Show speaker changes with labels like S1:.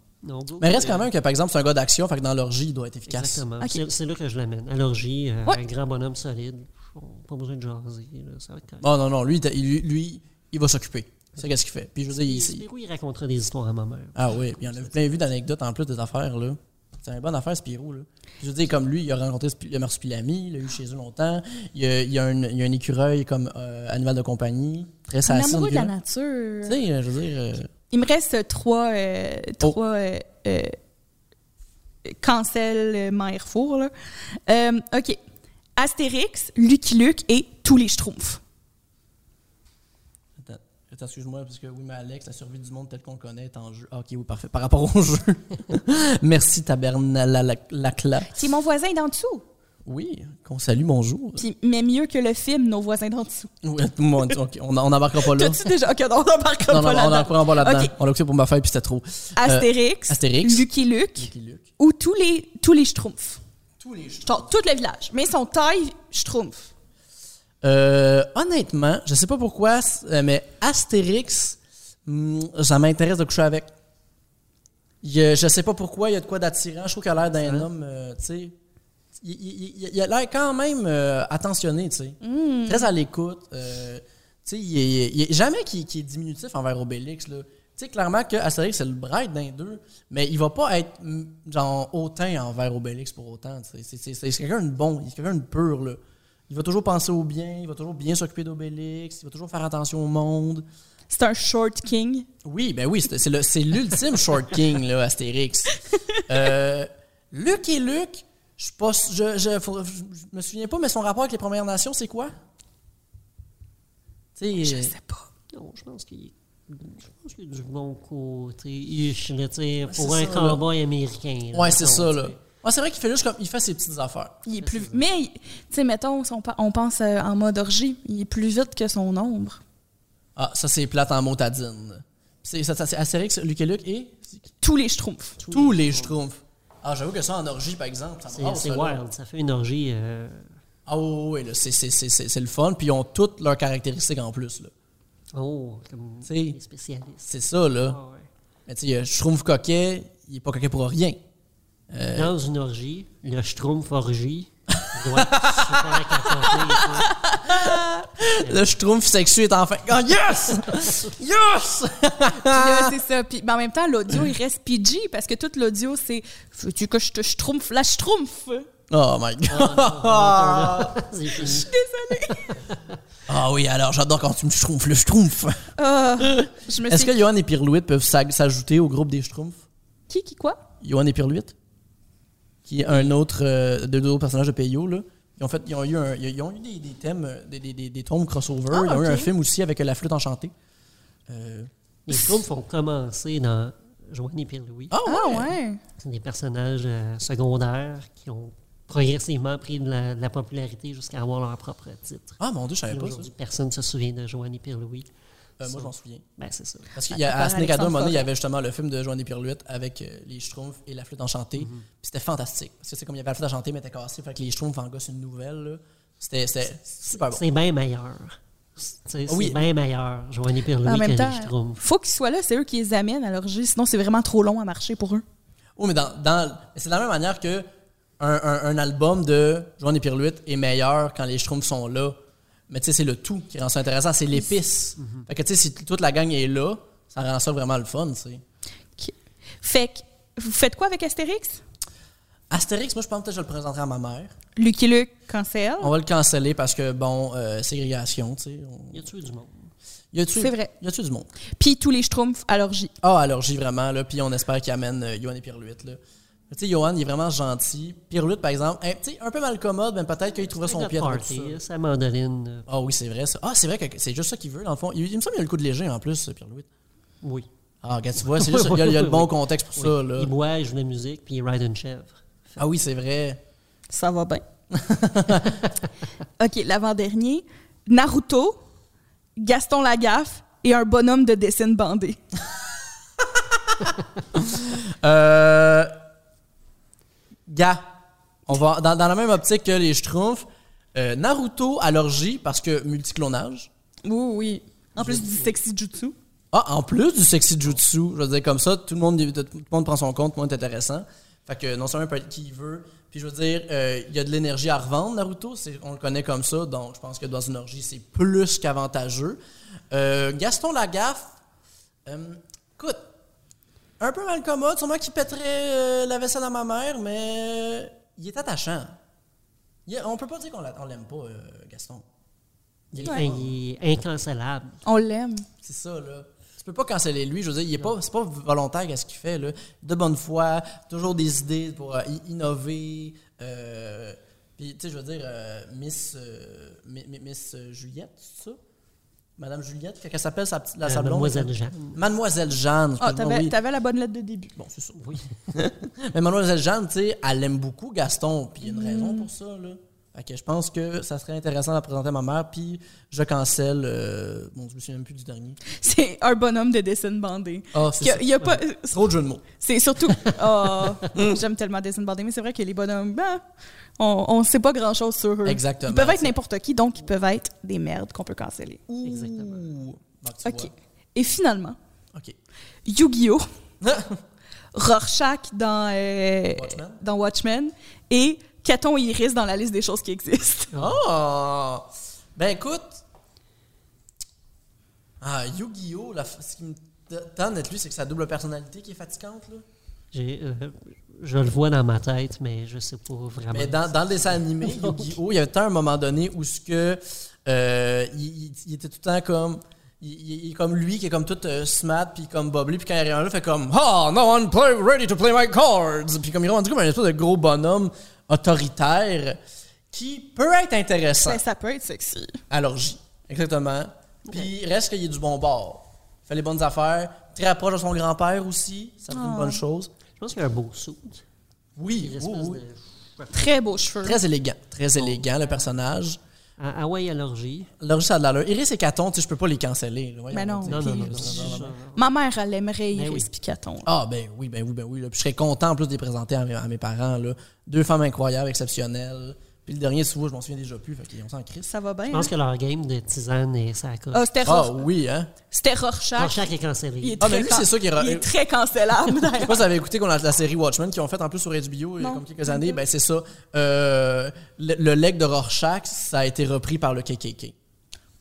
S1: Non, Goku,
S2: Mais reste
S1: euh,
S2: quand même que, par exemple, c'est un gars d'action, fait que dans l'orgie, il doit être efficace.
S1: Exactement.
S3: Ok.
S1: C'est- C'est là que je l'amène. À l'orgie, euh,
S3: Ouais.
S1: un grand bonhomme solide. Pas besoin de jaser. là, ça va être correct.
S2: Oh non, non, lui, il- lui, lui, il va s'occuper. C'est qu'est-ce qu'il fait. Puis je veux dire, il- il-
S1: Spirou, il racontera des histoires à ma mère.
S2: Ah oui, puis il y en a plein vu d'anecdotes en plus des affaires, là. C'est une bonne affaire, Spirou, là. Puis Je veux dire, comme lui, il a rencontré Spi- le marsupilami, il l'a eu chez eux longtemps. Il y a, il y a un, il y a un écureuil comme euh, animal de compagnie, très
S3: Un
S2: sassy.
S3: amoureux de la
S2: Tu
S3: nature.
S2: sais, je veux dire... euh,
S3: Il me reste euh, trois. euh,
S2: Oh.
S3: trois euh, euh, cancel euh, Maire Four, là. Euh, OK. Astérix, Lucky Luke et tous les Schtroumpfs.
S2: Attends, attends, excuse-moi, parce que oui, mais Alex, la survie du monde tel qu'on le connaît est en jeu. Ah, ok, oui, parfait. Par rapport au jeu. Merci, Tabernalacla.
S3: C'est mon voisin d'en dessous.
S2: Oui, qu'on salue, bonjour.
S3: Puis, mais mieux que le film Nos voisins d'en dessous.
S2: Oui, bon, ok, on on n'embarquera pas là.
S3: T'as-tu déjà. OK, on embarquera
S2: Non, non,
S3: pas
S2: on
S3: là-dedans.
S2: n'embarquera pas là-dedans.
S3: Ok. Ah,
S2: On l'a occupé pour ma feuille, puis c'était trop. Euh,
S3: Astérix,
S2: Astérix.
S3: Lucky Luke
S2: Lucky Luke.
S3: ou tous les, tous les Schtroumpfs.
S2: Tous les jeux.
S3: Genre, tout le village. Mais son taille, Schtroumpf.
S2: Euh, honnêtement, je sais pas pourquoi, c- euh, mais Astérix, hum, ça m'intéresse de coucher avec. Il y a- je sais pas pourquoi, il y a de quoi d'attirant. Je trouve qu'il a l'air d'un homme, euh, tu sais. Il, il- il- il a l'air quand même euh, attentionné, tu sais. Très à l'écoute. euh, tu sais, il est- il est- jamais qu'il qu'il est diminutif envers Obélix, là. Tu sais, clairement que Astérix, c'est le bright d'un deux, mais il va pas être, hum, genre, hautain envers Obélix pour autant, tu sais. C'est- c'est- C'est c'est quelqu'un de bon, c'est quelqu'un de pur, là. Il va toujours penser au bien, il va toujours bien s'occuper d'Obélix, il va toujours faire attention au monde.
S3: C'est un short king.
S2: Oui, ben oui, c'est c'est le- c'est l'ultime Short King, là, Astérix. Euh, Luc et Luc, je suis pas su- je, je, faut- je me souviens pas, mais son rapport avec les Premières Nations, c'est quoi? Tu
S3: Je
S2: sais,
S3: sais pas.
S1: Non, je pense qu'il est- je pense qu'il est du bon côté. Ish, là, tu sais, pour
S2: c'est
S1: un
S2: ça,
S1: cowboy américain. là,
S2: euh, ouais, c'est
S1: mettons,
S2: ça,
S1: tu
S2: là.
S1: sais.
S2: Ouais, c'est vrai qu'il fait juste comme. Il fait ses petites affaires.
S3: Il est plus. Mais, tu sais, mettons, si on, pa- on pense euh, en mode orgie, il est plus vite que son ombre.
S2: Ah, ça, c'est plate en motadine. C'est ça- ça- c'est Astérix, Luc et Luc et
S3: Tous les Schtroumpfs.
S2: tous les Schtroumpfs. Ah, j'avoue que ça, en orgie, par exemple, ça me
S1: C'est
S2: rase,
S1: c'est
S2: Ah, ça, là.
S1: wild. Ça fait une orgie. euh,
S2: Ah oui, oui, oui, là, c'est- c'est- c'est c'est- c'est le fun. Puis ils ont toutes leurs caractéristiques en plus. là.
S1: Oh, comme
S2: Tu sais.
S1: les spécialistes.
S2: C'est ça, là.
S1: Ah, ouais.
S2: Mais tu sais, il y a Schtroumpf coquet, il est pas coquet pour rien. Euh.
S1: Dans une orgie, le schtroumpf orgie doit être super accapoté, tu sais.
S2: Le Schtroumpf sexu est enfin. Ah, yes! yes!
S3: Puis là, c'est ça. Puis ben, en même temps, l'audio, il reste PG parce que tout l'audio, c'est Veux-tu que je te schtroumpf la schtroumpf
S2: Oh my god.
S1: C'est fini.
S2: Ah oui, alors j'adore quand tu me schtroumpfes le Schtroumpf.
S3: Ah, Je me
S2: Est-ce
S3: suis
S2: que Johan et Pirlouit peuvent s'ag- s'ajouter au groupe des Schtroumpfs?
S3: qui, qui, quoi
S2: Johan et Pirlouit? Qui est un autre. euh, deux autres personnages de Peyo, là. Ils ont, fait, ils ont eu, un- ils ont eu des, des thèmes, euh, des, des, des, des tomes crossover.
S3: Ah,
S2: ils ont eu
S3: ok.
S2: un film aussi avec euh, la flûte enchantée. Euh,
S1: Les schtroumpfs ont commencé dans Joanne et Pierre-Louis.
S2: Ah
S3: Ah, ouais.
S1: C'est des personnages euh, secondaires qui ont progressivement pris de la, de la popularité jusqu'à avoir leur propre titre.
S2: Ah mon dieu, je savais
S1: Et
S2: pas ça.
S1: Aujourd'hui, personne ne se souvient de Joanne et Pierre-Louis.
S2: Euh, moi, je m'en souviens.
S1: Ben, c'est ça.
S2: Parce qu'il y a,
S3: Par
S2: à Snake Addo, un
S3: Alexandre
S2: moment donné, il y
S3: Forêt.
S2: avait justement le film de Joanne Pirluette avec euh, les Schtroumpfs et la flûte enchantée. Puis c'était fantastique. Parce que c'est comme il y avait la flûte enchantée, mais était cassée. Fait que les Schtroumpfs en gossent une nouvelle. là. C'était c'était super bon.
S1: C'est bien meilleur. C'est- C'est
S2: Ah Oui.
S1: bien meilleur, Joanne et Pierre-Louis,
S3: En
S1: que
S3: même temps,
S1: les Schtroumpfs.
S3: faut qu'ils soient là, c'est eux qui les amènent à l'orgie, sinon c'est vraiment trop long à marcher pour eux.
S2: Oui, mais dans, dans- mais c'est de la même manière que un, un- un album de Joanne Pirluette est meilleur quand les Schtroumpfs sont là. Mais tu sais, c'est le tout qui rend ça intéressant. C'est l'épice. Fait que tu sais, si t- toute la gang est là, ça rend ça vraiment le fun, tu sais.
S3: Ok. Fait que, vous faites quoi avec Astérix?
S2: Astérix, moi, je pense que je le présenterai à ma mère.
S3: Lucky Luke, cancel.
S2: On va le canceller parce que, bon, euh, ségrégation, tu sais. on-
S1: Il a tué du monde.
S2: Y a-tu-
S3: C'est vrai.
S2: Y a-tu du monde?
S3: Puis tous les schtroumpfs à l'orgie.
S2: Ah, alors j'ai vraiment, là. Puis on espère qu'il amène euh, Johan et Pierre-Luit, là. Tu sais, Johan, il est vraiment gentil. Pierre-Luit, par exemple, un, tu sais, un peu mal commode, mais peut-être qu'il trouverait son
S1: Notre
S2: pied à travers tout
S1: party,
S2: ça.
S1: sa mandoline. euh,
S2: Ah oui, c'est vrai, ça. Ah, c'est vrai que c'est juste ça qu'il veut, dans le fond. Il, il me semble qu'il a le coup de léger, en plus, euh, Pierre-Louis.
S1: oui.
S2: Ah, regarde, tu vois, c'est juste, il y, a- il y a le bon contexte pour ça,
S1: Oui.
S2: là.
S1: Il boit, il joue de la musique, puis il ride une chèvre.
S2: Ah oui, c'est vrai.
S3: Ça va bien. OK, l'avant-dernier. Naruto, Gaston Lagaffe et un bonhomme de dessin bandé.
S2: Euh, gars, on va dans, dans la même optique que les Schtroumpfs. euh, Naruto à l'orgie parce que multiclonage.
S3: Oui, oui. En plus du sexy jutsu.
S2: Ah, en plus du sexy jutsu, je veux dire comme ça, tout le monde, tout le monde prend son compte, tout le monde est intéressant. Fait que non seulement il peut être qui il veut, puis je veux dire, euh, il y a de l'énergie à revendre, Naruto, c'est- on le connaît comme ça, donc je pense que dans une orgie, c'est plus qu'avantageux. Euh, Gaston Lagaffe, euh, écoute, un peu mal commode, sûrement qu'il pèterait euh, la vaisselle à ma mère, mais euh, il est attachant. Il est- on peut pas dire qu'on l'a- on l'aime pas, euh, Gaston.
S1: Il, est- il est incancellable.
S3: On l'aime.
S2: C'est ça, là. Tu peux pas canceller lui. Je veux dire, il est pas, c'est pas volontaire à ce qu'il fait, là. De bonne foi, toujours des idées pour euh, i- innover. euh, Puis, tu sais, je veux dire, euh, Miss, euh, Mi- Mi- Miss euh, Juliette, c'est ça? Madame Juliette, qu'est-ce qu'elle s'appelle, sa, petite- la,
S1: Euh,
S2: sa blonde? hein?
S1: Mademoiselle Jeanne.
S2: Mademoiselle Jeanne.
S3: Ah,
S2: excuse-moi,
S3: t'avais
S2: oui.
S3: t'avais la bonne lettre de début.
S2: Bon, c'est ça.
S1: Oui.
S2: Mais Mademoiselle Jeanne, tu sais, elle aime beaucoup Gaston, puis il y
S3: Mm.
S2: a une raison pour ça, là. Fait que je pense que ça serait intéressant de la présenter à ma mère, puis je cancelle. euh, bon, je me souviens même plus du dernier.
S3: C'est un bonhomme de dessin bandé.
S2: Ah,
S3: Parce
S2: c'est
S3: que
S2: ça.
S3: y a pas.
S2: Trop de jeux de mots.
S3: C'est surtout. Oh, J'aime tellement dessin bandé, mais c'est vrai que les bonhommes, ben, on, on sait pas grand chose sur eux.
S2: Exactement,
S3: Ils peuvent être
S2: c'est-
S3: n'importe qui, donc ils peuvent être des merdes qu'on peut canceller.
S1: Exactement.
S2: Ouh. Bon, tu
S3: OK.
S2: vois.
S3: Et finalement,
S2: OK.
S3: Yu-Gi-Oh! Rorschach dans, euh,
S2: Watchmen.
S3: dans Watchmen et Caton et Iris dans la liste des choses qui existent.
S2: Ah! Ben écoute. Ah, Yu-Gi-Oh! la f- Ce qui me t- tente d'être lui, c'est que sa double personnalité qui est fatigante, là.
S1: J'ai, euh, je le vois dans ma tête, mais je sais pas vraiment.
S2: Mais dans, dans le dessin animé, Yu-Gi-Oh! Il y avait un moment donné où ce que. euh, il, il- il était tout le temps comme. Il, il- il est comme lui qui est comme tout euh, smart puis comme boblé puis quand il arrive là il fait comme oh no one play, ready to play my cards puis comme il est rendu comme un espèce de gros bonhomme autoritaire qui peut être intéressant
S3: Ben, ça peut être sexy.
S2: à l'orgie. Exactement. Puis reste qu'il y ait du bon bord. Fait les bonnes affaires. Très proche de son grand-père aussi. Ça fait une bonne chose.
S1: Je pense qu'il y a un beau soude.
S2: Oui, oui, oui.
S3: Très beaux cheveux.
S2: Très élégant. Très élégant, le personnage.
S1: À Hawaii à l'orgie.
S2: L'orgie, ça a de l'allure. Iris et Caton, tu sais, je peux pas les canceller. là, voyons.
S3: Ben non.
S2: Tu sais,
S1: Non,
S2: puis-
S1: non, non. non,
S2: c'est-
S1: non, non.
S3: Ma mère, elle aimerait
S1: Ben
S3: Iris
S1: oui.
S3: puis Caton.
S2: Ah, ben oui, ben oui, ben oui. là. Puis je serais content en plus de les présenter à mes, à mes parents. Là. Deux femmes incroyables, exceptionnelles. Puis le dernier, souvent, je m'en souviens déjà plus. Fait qu'ils ont ça en crise.
S3: Ça va bien.
S1: Je
S3: hein?
S1: pense que leur game de tisane et ça
S3: Ah,
S1: coche.
S3: c'était
S2: Ah,
S3: Ror-
S2: oui, hein.
S3: c'était Rorschach.
S1: Rorschach est cancellé.
S3: Il est
S2: Ah, mais
S3: très
S2: lui,
S3: can-
S2: c'est sûr qu'il est-
S3: Il est très cancellable,
S2: Je sais
S3: d'ailleurs.
S2: pas si vous avez écouté qu'on a la série Watchmen qu'ils ont fait en plus sur HBO il y a
S3: Non. Mm-hmm.
S2: comme quelques années. Ben, c'est ça. Euh, le, le leg de Rorschach, ça a été repris par le KKK.